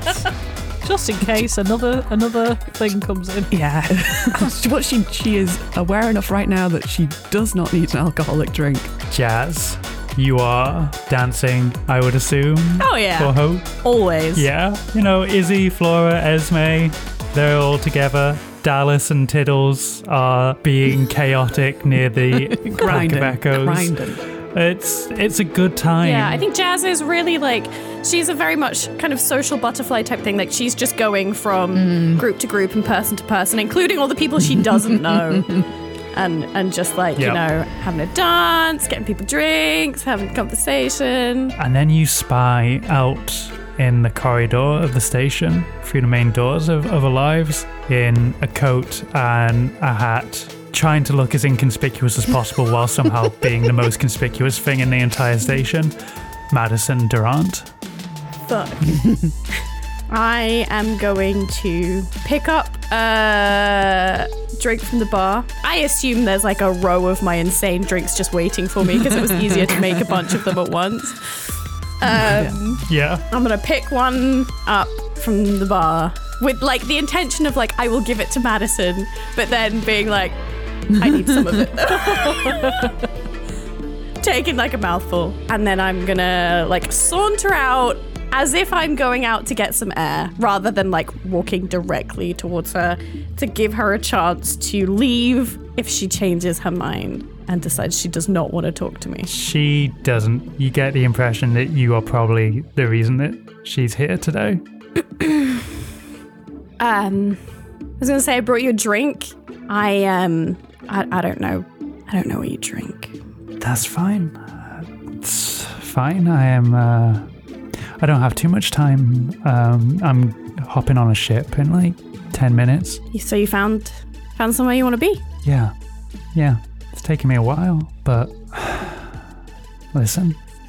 Just in case another another thing comes in. Yeah. what she she is aware enough right now that she does not need an alcoholic drink. Jazz, you are dancing, I would assume. Oh, yeah. For hope. Always. Yeah. You know, Izzy, Flora, Esme, they're all together. Dallas and Tiddles are being chaotic near the Grinding. Quebecos. Grinding. It's it's a good time. Yeah, I think Jazz is really like she's a very much kind of social butterfly type thing. Like she's just going from group to group and person to person, including all the people she doesn't know. And, and just like, Yeah. you know, having a dance, getting people drinks, having conversation. And then you spy out in the corridor of the station through the main doors of, of Alives in a coat and a hat, trying to look as inconspicuous as possible while somehow being the most conspicuous thing in the entire station. Madison Durant. Fuck. I am going to pick up a drink from the bar. I assume there's like a row of my insane drinks just waiting for me because it was easier to make a bunch of them at once. Um, Yeah. I'm gonna pick one up from the bar with like the intention of like I will give it to Madison, but then being like, I need some of it. Taking like a mouthful, and then I'm gonna like saunter out as if I'm going out to get some air rather than like walking directly towards her to give her a chance to leave if she changes her mind and decides she does not want to talk to me. She doesn't. You get the impression that you are probably the reason that she's here today. Um, I was gonna say I brought you a drink. I um, I, I don't know, I don't know what you drink. That's fine. Uh, It's fine. I am. Uh, I don't have too much time. Um, I'm hopping on a ship in like ten minutes. You- So you found found somewhere you want to be. Yeah, yeah. It's taken me a while, but listen,